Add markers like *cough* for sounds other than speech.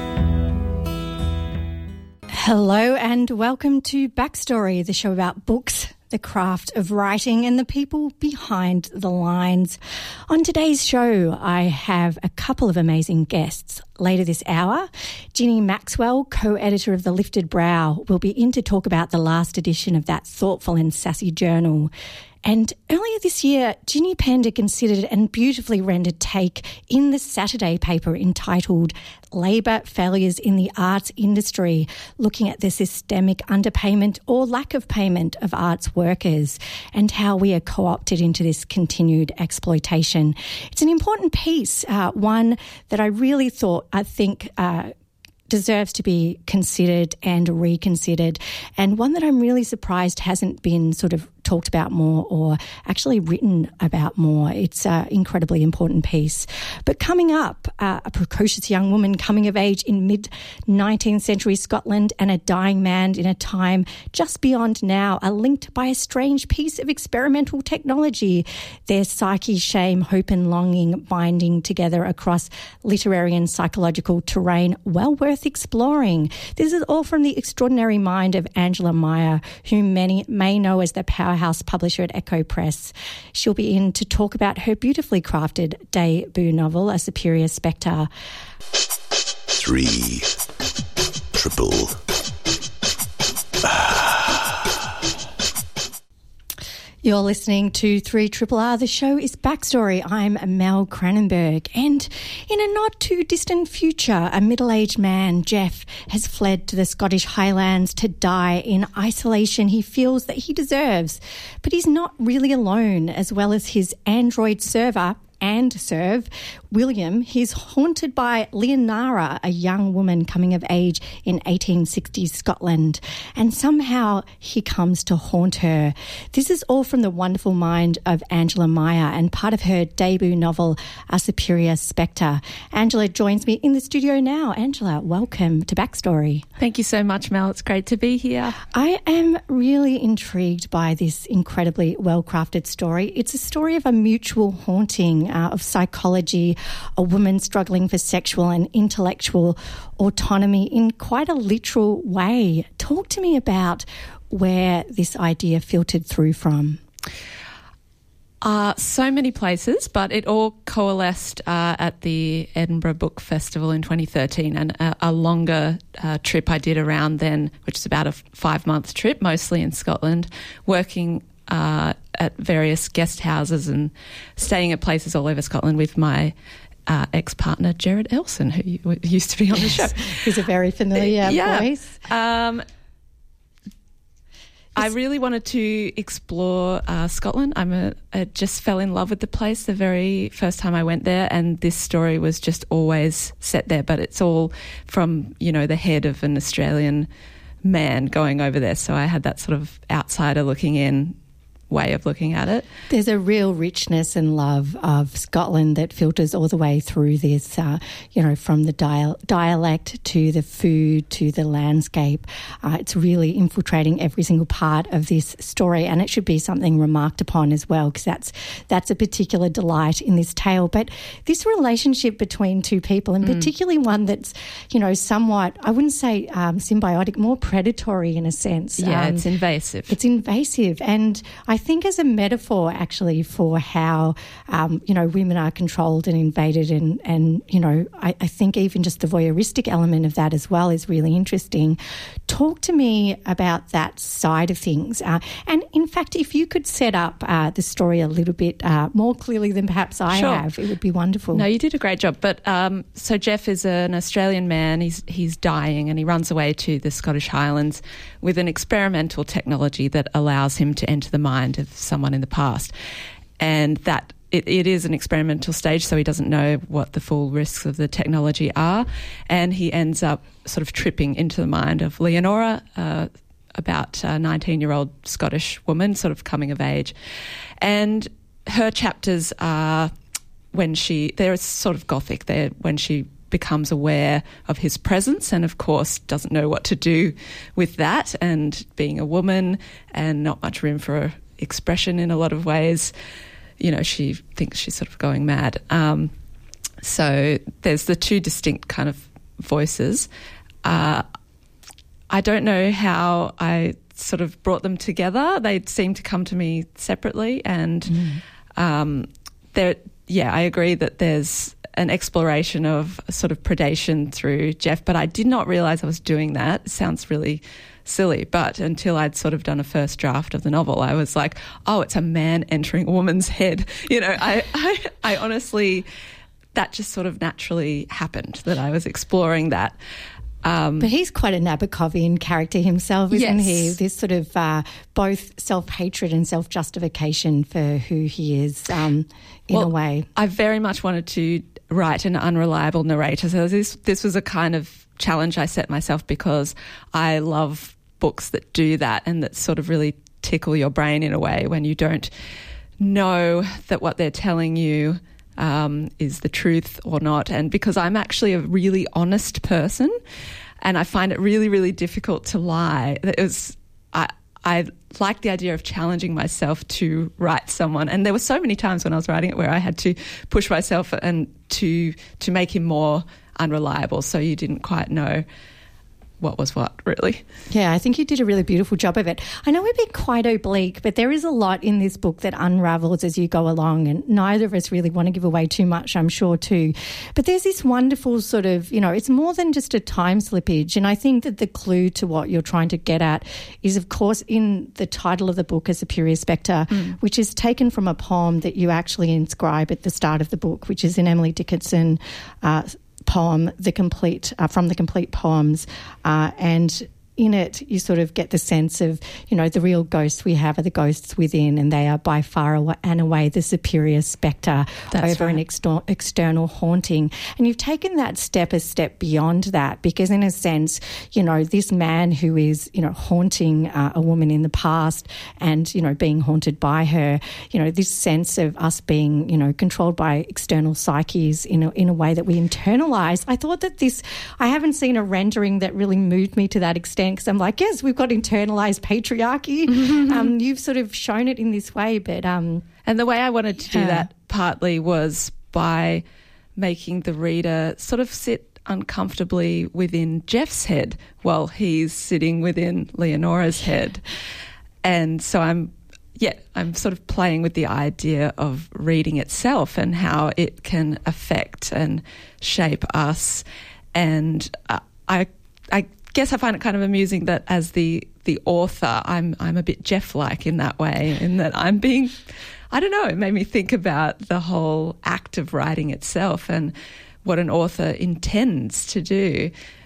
Hello and welcome to Backstory, the show about books, the craft of writing, and the people behind the lines. On today's show, I have a couple of amazing guests. Later this hour, Ginny Maxwell, co editor of The Lifted Brow, will be in to talk about the last edition of that thoughtful and sassy journal. And earlier this year, Ginny penned a considered and beautifully rendered take in the Saturday paper entitled Labour Failures in the Arts Industry, looking at the systemic underpayment or lack of payment of arts workers and how we are co opted into this continued exploitation. It's an important piece, uh, one that I really thought, I think, uh, deserves to be considered and reconsidered, and one that I'm really surprised hasn't been sort of talked about more or actually written about more. It's an incredibly important piece. But coming up, uh, a precocious young woman coming of age in mid 19th century Scotland and a dying man in a time just beyond now are linked by a strange piece of experimental technology. Their psyche, shame, hope, and longing binding together across literary and psychological terrain, well worth exploring. This is all from the extraordinary mind of Angela Meyer, whom many may know as the power powerhouse publisher at Echo Press. She'll be in to talk about her beautifully crafted debut novel, A Superior Spectre. Three. Triple. You're listening to 3 Triple R. The show is Backstory. I'm Mel Cranenburgh. And in a not too distant future, a middle aged man, Jeff, has fled to the Scottish Highlands to die in isolation he feels that he deserves. But he's not really alone, as well as his android server, and serve William, he's haunted by Leonora, a young woman coming of age in 1860s Scotland, and somehow he comes to haunt her. This is all from the wonderful mind of Angela Meyer and part of her debut novel, A Superior Spectre. Angela joins me in the studio now. Angela, welcome to Backstory. Thank you so much, Mel. It's great to be here. I am really intrigued by this incredibly well crafted story. It's a story of a mutual haunting uh, of psychology a woman struggling for sexual and intellectual autonomy in quite a literal way. Talk to me about where this idea filtered through from. Uh, so many places, but it all coalesced uh, at the Edinburgh Book Festival in 2013 and a, a longer uh, trip I did around then, which is about a five month trip, mostly in Scotland, working uh, at various guest houses and staying at places all over Scotland with my uh, ex partner Jared Elson, who used to be on the show. *laughs* He's a very familiar *laughs* yeah. voice. Um, I really wanted to explore uh, Scotland. I'm a, I just fell in love with the place the very first time I went there, and this story was just always set there. But it's all from you know the head of an Australian man going over there. So I had that sort of outsider looking in way of looking at it. There's a real richness and love of Scotland that filters all the way through this, uh, you know, from the dial- dialect to the food to the landscape. Uh, it's really infiltrating every single part of this story, and it should be something remarked upon as well, because that's that's a particular delight in this tale. But this relationship between two people, and mm. particularly one that's, you know, somewhat, I wouldn't say um, symbiotic, more predatory in a sense. Yeah, um, it's invasive. It's invasive, and I I think as a metaphor actually for how um, you know women are controlled and invaded, and and you know I, I, think even just the voyeuristic element of that as well is really interesting. Talk to me about that side of things, uh, and in fact, if you could set up uh, the story a little bit uh, more clearly than perhaps I sure. have, it would be wonderful. No, you did a great job. But um, so Jeff is an Australian man. He's he's dying, and he runs away to the Scottish Highlands with an experimental technology that allows him to enter the mind of someone in the past. And that it, it is an experimental stage, so he doesn't know what the full risks of the technology are. And he ends up sort of tripping into the mind of Leonora, uh, about a 19 year old Scottish woman, sort of coming of age. And her chapters are when she, they're sort of gothic. They're when she becomes aware of his presence and, of course, doesn't know what to do with that. And being a woman and not much room for expression in a lot of ways. You know, she thinks she's sort of going mad. Um, so there's the two distinct kind of voices. Uh, I don't know how I sort of brought them together. They seem to come to me separately, and mm. um, there, yeah, I agree that there's an exploration of sort of predation through Jeff, but I did not realize I was doing that. It sounds really silly, but until I'd sort of done a first draft of the novel, I was like, oh, it's a man entering a woman's head. *laughs* You know, I, I, I honestly, that just sort of naturally happened that I was exploring that. Um, but he's quite a Nabokovian character himself, isn't yes. he? This sort of uh, both self hatred and self justification for who he is, um, in well, a way. I very much wanted to write an unreliable narrator. So this this was a kind of challenge I set myself because I love books that do that and that sort of really tickle your brain in a way when you don't know that what they're telling you um, is the truth or not. And because I'm actually a really honest person, and I find it really, really difficult to lie. It was I. I like the idea of challenging myself to write someone, and there were so many times when I was writing it where I had to push myself and to to make him more unreliable, so you didn't quite know what was what, really. Yeah, I think you did a really beautiful job of it. I know we've been quite oblique, but there is a lot in this book that unravels as you go along, and neither of us really want to give away too much, I'm sure, too. But there's this wonderful sort of, you know, it's more than just a time slippage. And I think that the clue to what you're trying to get at is, of course, in the title of the book, A Superior Spectre, mm. which is taken from a poem that you actually inscribe at the start of the book, which is in Emily Dickinson. Uh, poem, the complete uh, from the complete poems, uh, and in it, you sort of get the sense of, you know, the real ghosts we have are the ghosts within, and they are by far and away the superior spectre That's over right. an exter- external haunting. And you've taken that step a step beyond that because, in a sense, you know, this man who is, you know, haunting uh, a woman in the past and, you know, being haunted by her, you know, this sense of us being, you know, controlled by external psyches in a, in a way that we internalize. I thought that this, I haven't seen a rendering that really moved me to that extent because I'm like, yes, we've got internalized patriarchy. Mm-hmm. Um, you've sort of shown it in this way, but um, and the way I wanted to yeah. do that partly was by making the reader sort of sit uncomfortably within Jeff's head while he's sitting within Leonora's head, and so I'm yeah, I'm sort of playing with the idea of reading itself and how it can affect and shape us. And uh, I, I guess I find it kind of amusing that as the the author, I'm I'm a bit Jeff like in that way, in that I'm being, I don't know, it made me think about the whole act of writing itself and what an author intends to do.